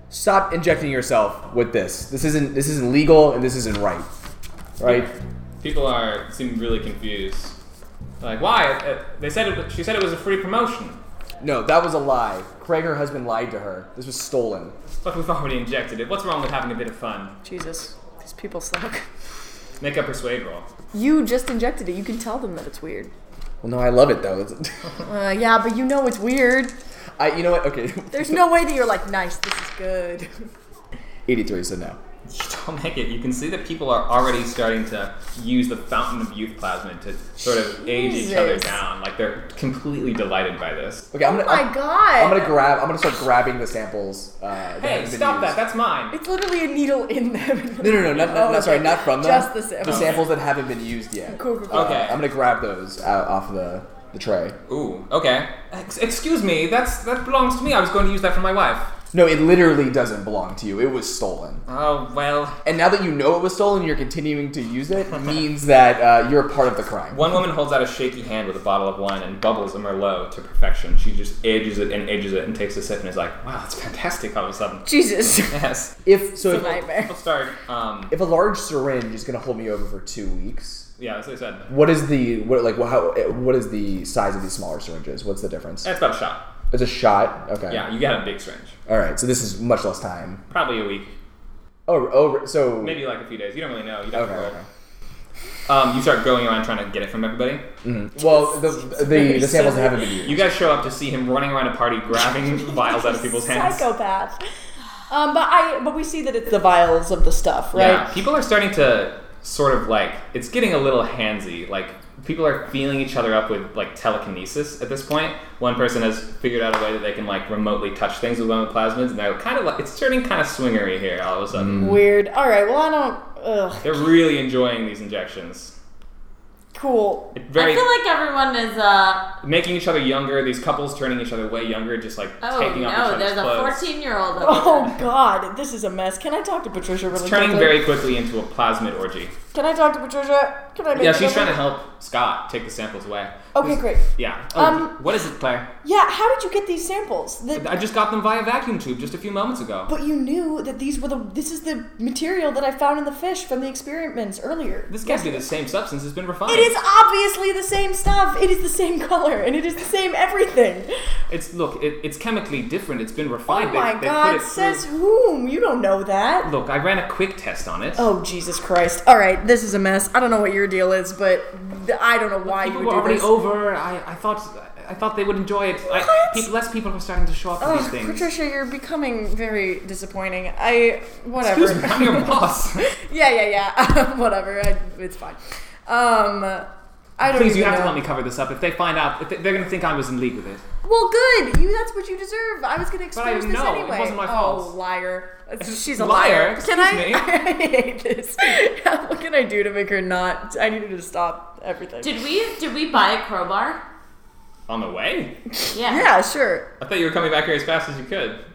stop injecting yourself with this. This isn't. This isn't legal, and this isn't right. Right. People are seem really confused. Like, why? Uh, They said it. was- She said it was a free promotion. No, that was a lie. Craig, her husband, lied to her. This was stolen. But we've already injected it. What's wrong with having a bit of fun? Jesus, these people suck. Make a persuade roll. You just injected it. You can tell them that it's weird. Well, no, I love it though. It's, Uh, yeah, but you know it's weird. I. You know what? Okay. There's no way that you're like, nice. This is good. 83 said no. You don't make it. You can see that people are already starting to use the fountain of youth plasmid to sort of age each other Jesus. down. Like they're completely delighted by this. Okay, I'm gonna. oh my I'm, god. I'm gonna grab. I'm gonna start grabbing the samples. Uh, that Hey, haven't been stop used. that! That's mine. It's literally a needle in them. No, no, no, not, not, Oh, not- sorry, okay. not from them. Just the samples. samples that haven't been used yet. Cool, cool, cool. Uh, Okay. I'm gonna grab those out off the the tray. Ooh, okay. Ex- excuse me, that's that belongs to me. I was going to use that for my wife. No, it literally doesn't belong to you. It was stolen. Oh well. And now that you know it was stolen, you're continuing to use it means that uh, you're a part of the crime. One woman holds out a shaky hand with a bottle of wine and bubbles a Merlot to perfection. She just ages it and ages it and takes a sip and is like, "Wow, that's fantastic!" All of a sudden. Jesus. Yes. If so, It's a if, nightmare. We'll start. Um. if a large syringe is gonna hold me over for two weeks, Yeah, that's what I said. what is the what like how what is the size of these smaller syringes? What's the difference? That's about a shot. It's a shot. Okay. Uh, Yeah, you got a big syringe. All right. So this is much less time. Probably a week. Oh, oh. So Maybe like a few days. You don't really know. You don't Okay. know. okay. Um, you start going around trying to get it from everybody. Well, the the, the samples that haven't been used. You guys show up to see him running around a party grabbing vials out of people's hands. Psychopath. Um, but I, but we see that it's the vials of the stuff, right? Yeah, people are starting to sort of like it's getting a little handsy. Like people are feeling each other up with like telekinesis at this point. One person has figured out a way that they can like remotely touch things with one of the plasmids, and they're kind of like it's turning kind of swingery here all of a sudden. Weird. All right. Well, I don't. Ugh. They're really enjoying these injections. Cool. It very I feel like everyone is uh making each other younger. These couples turning each other way younger, just like oh taking off each no, other's there's a clothes. fourteen-year-old. Oh God, this is a mess. Can I talk to Patricia really It's turning quickly? very quickly into a plasmid orgy. Can I talk to Patricia? Can I? Make Yeah, she's another- trying to help Scott take the samples away. Okay, This- great. Yeah. Oh, Um, what is it, Claire? Yeah. How did you get these samples? The- I just got them via vacuum tube just a few moments ago. but you knew that these were the. This is the material that I found in the fish from the experiments earlier. This can't be the same substance. It's been refined. It is obviously the same stuff. It is the same color, and it is the same everything. It's look. It, it's chemically different. It's been Oh refined. They- my they put God, it says through- whom? You don't know that. Look, I ran a quick test on it. Oh Jesus Christ! All right, this is a mess. I don't know what your deal is, but th- I don't know why people you were would do already this. over. I, I thought I thought they would enjoy it. I, What? peop- less people are starting to show up for Ugh, these things. Patricia, you're becoming very disappointing. I whatever. Excuse me, I'm your boss. yeah, yeah, yeah. whatever. I, it's fine. Um, I don't. Please, you even have to know. help me cover this up. If they find out, if they, they're going to think I was in league with it. Well, good. You. That's what you deserve. I was going to expose I didn't this know. It anyway. wasn't my oh, fault. liar. She's a Liar? liar. Excuse Can I? me. I hate this. what can I do to make her not? I need her to stop everything. Did we did we buy a crowbar? On the way? Yeah. yeah, sure. I thought you were coming back here as fast as you could.